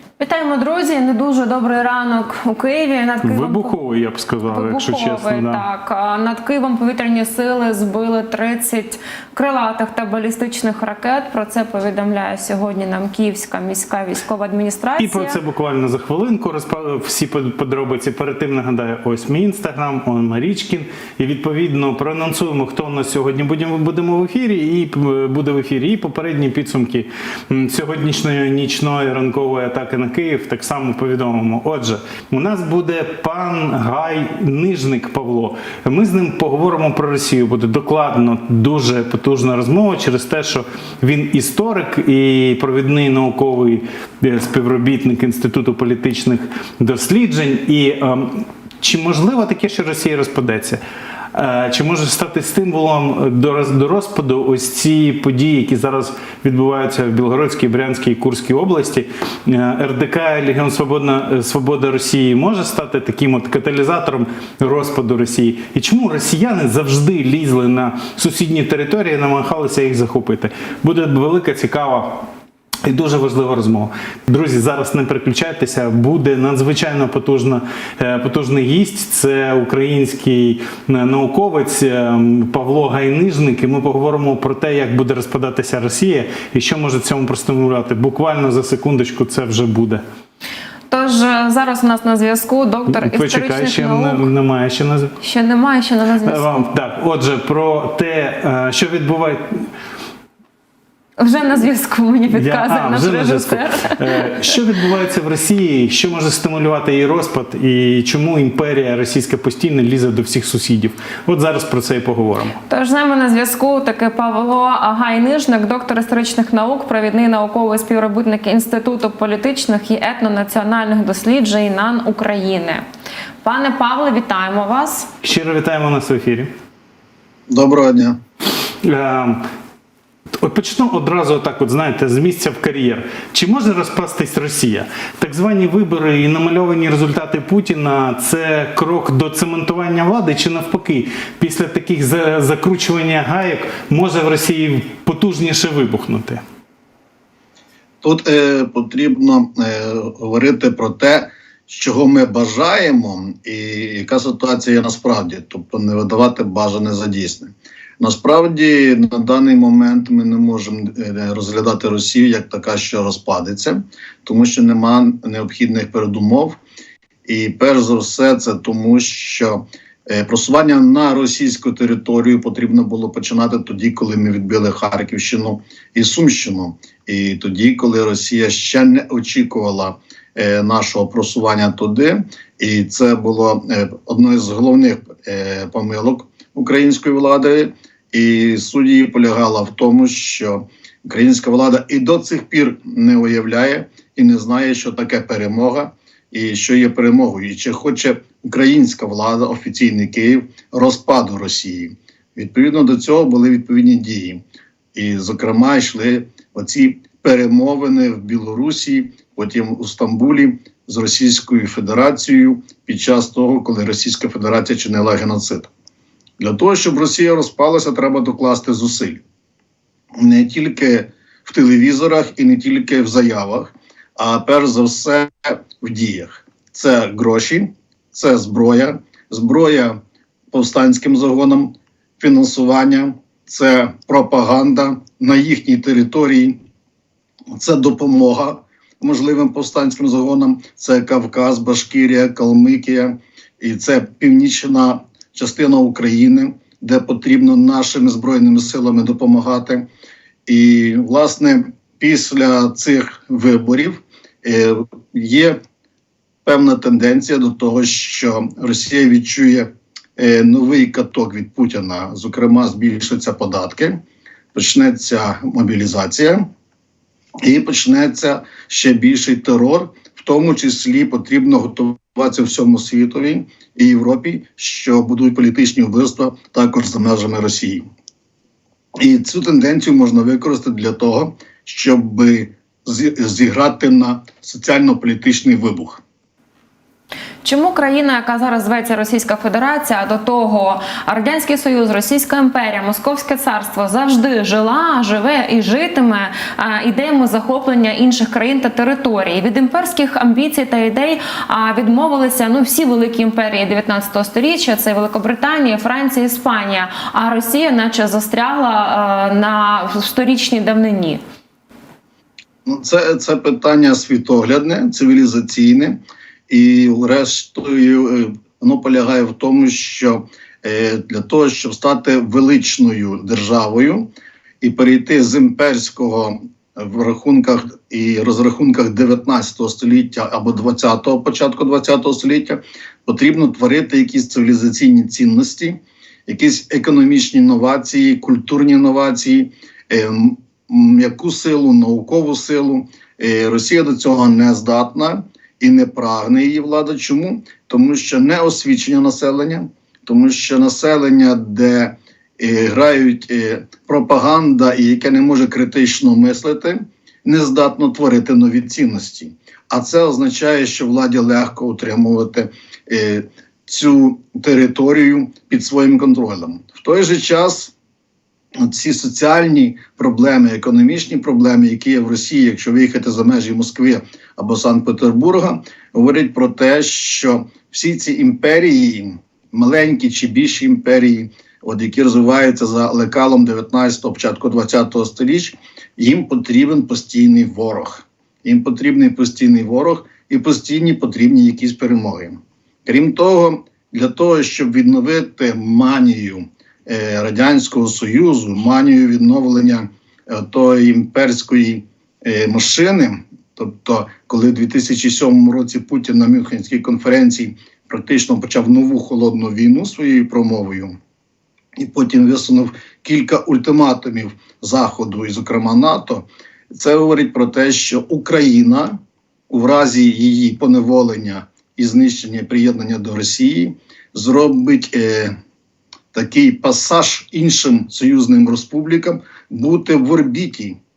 Вітаємо, друзі! Не дуже добрий ранок у Києві. Над Києвом Вибуховий, я б сказав, якщо чесно. Да. так. Над Києвом повітряні сили збили 30 крилатих та балістичних ракет. Про це повідомляє сьогодні нам Київська міська військова адміністрація. І про це буквально за хвилинку розпа... всі под- подробиці. Перед тим нагадаю, ось мій інстаграм, он Марічкін. І відповідно проанонсуємо, хто у нас сьогодні будемо будемо в ефірі, і е, буде в ефірі. І попередні підсумки сьогоднішньої нічної ранкової атаки на Київ так само повідомимо. Отже, у нас буде пан Гай Нижник Павло. Ми з ним поговоримо про Росію. Буде докладно дуже потужна розмова через те, що він історик і провідний науковий е, співробітник Інституту політичних досліджень. І ем, чи можливо таке, що Росія розпадеться? Е, Чи може стати стимулом до до розпаду ось ці події, які зараз відбуваються в Білгородській, Брянській і Курській області? Е, РДК Легіон Свободна Свобода Росії може стати таким от каталізатором розпаду Росії? І чому росіяни завжди лізли на сусідні території, і намагалися їх захопити? Буде велика цікава. І дуже важлива розмова. Друзі, зараз не переключайтеся. Буде надзвичайно потужна, е, потужний гість. Це український е, науковець е, Павло Гайнижник. І ми поговоримо про те, як буде розпадатися Росія і що може цьому простимулювати. Буквально за секундочку це вже буде. Тож зараз у нас на зв'язку доктор історичних ще наук. немає ще на Ще немає, ще на зв'язку. вам. Так, отже, про те, що відбувається. Вже на зв'язку мені підказує а, наш вже режисер. Е, Що відбувається в Росії? Що може стимулювати її розпад? І чому імперія російська постійно лізе до всіх сусідів? От зараз про це і поговоримо. Тож з нами на зв'язку таки Павло Гайнижник, доктор історичних наук, провідний науковий співробітник Інституту політичних і етнонаціональних досліджень НАН України. Пане Павле, вітаємо вас. Щиро вітаємо нас в ефірі. Доброго дня. Почну одразу так, от знаєте, з місця в кар'єр. Чи може розпастись Росія? Так звані вибори і намальовані результати Путіна це крок до цементування влади, чи навпаки, після таких закручування гайок може в Росії потужніше вибухнути? Тут е, потрібно е, говорити про те, чого ми бажаємо, і яка ситуація насправді, тобто не видавати бажане за дійсне. Насправді, на даний момент ми не можемо е, розглядати Росію як така, що розпадеться, тому що нема необхідних передумов. І перш за все, це тому, що е, просування на російську територію потрібно було починати тоді, коли ми відбили Харківщину і Сумщину. І тоді, коли Росія ще не очікувала е, нашого просування туди, і це було одною з головних помилок української влади. І суть полягала в тому, що українська влада і до цих пір не уявляє і не знає, що таке перемога, і що є перемогою, і чи хоче українська влада, офіційний Київ, розпаду Росії. Відповідно до цього були відповідні дії. І, зокрема, йшли оці перемовини в Білорусі, потім у Стамбулі з Російською Федерацією під час того, коли Російська Федерація чинила геноцид. Для того, щоб Росія розпалася, треба докласти зусиль не тільки в телевізорах і не тільки в заявах, а перш за все в діях. Це гроші, це зброя, зброя повстанським загонам, фінансування, це пропаганда на їхній території, це допомога можливим повстанським загонам, це Кавказ, Башкирія, Калмикія, і це північна частина України, де потрібно нашими збройними силами допомагати. І, власне, після цих виборів е, є певна тенденція до того, що Росія відчує е, новий каток від Путіна. Зокрема, збільшаться податки, почнеться мобілізація і почнеться ще більший терор. Тому числі потрібно готуватися всьому світові і Європі, що будуть політичні вбивства також за межами Росії. І цю тенденцію можна використати для того, щоб зіграти на соціально-політичний вибух. Чому країна, яка зараз зветься Російська Федерація, до того Радянський Союз, Російська імперія, Московське царство завжди жила, живе і житиме ідеями захоплення інших країн та територій? Від імперських амбіцій та ідей відмовилися ну всі великі імперії 19 століття. Це Великобританія, Франція, Іспанія. А Росія, наче застрягла на сторічній давнині. Ну, це, це питання світоглядне, цивілізаційне, і врештою е, воно полягає в тому, що е, для того, щоб стати величною державою і перейти з імперського в рахунках і розрахунках 19 століття або 20-го, початку 20-го століття, потрібно творити якісь цивілізаційні цінності, якісь економічні інновації, культурні інновації. е, м'яку силу, наукову силу. Е, Росія до цього не здатна і не прагне її влада. Чому? Тому що не освічення населення, тому що населення, де е, грають е, пропаганда і яке не може критично мислити, не здатно творити нові цінності. А це означає, що владі легко утримувати е, цю територію під своїм контролем. В той же час ці соціальні проблеми, економічні проблеми, які є в Росії, якщо виїхати за межі Москви або Санкт-Петербурга, говорять про те, що всі ці імперії, маленькі чи більші імперії, от які розвиваються за лекалом 19-го, початку 20-го століть, їм потрібен постійний ворог. Їм потрібний постійний ворог і постійні потрібні якісь перемоги. Крім того, для того, щоб відновити манію Радянського Союзу, манію відновлення е, тої імперської е, машини. Тобто, коли в 2007 році Путін на Мюнхенській конференції практично почав нову холодну війну своєю промовою, і потім висунув кілька ультиматумів Заходу, і, зокрема НАТО, це говорить про те, що Україна у разі її поневолення і знищення приєднання до Росії зробить е, такий пасаж іншим союзним республікам бути в орбіті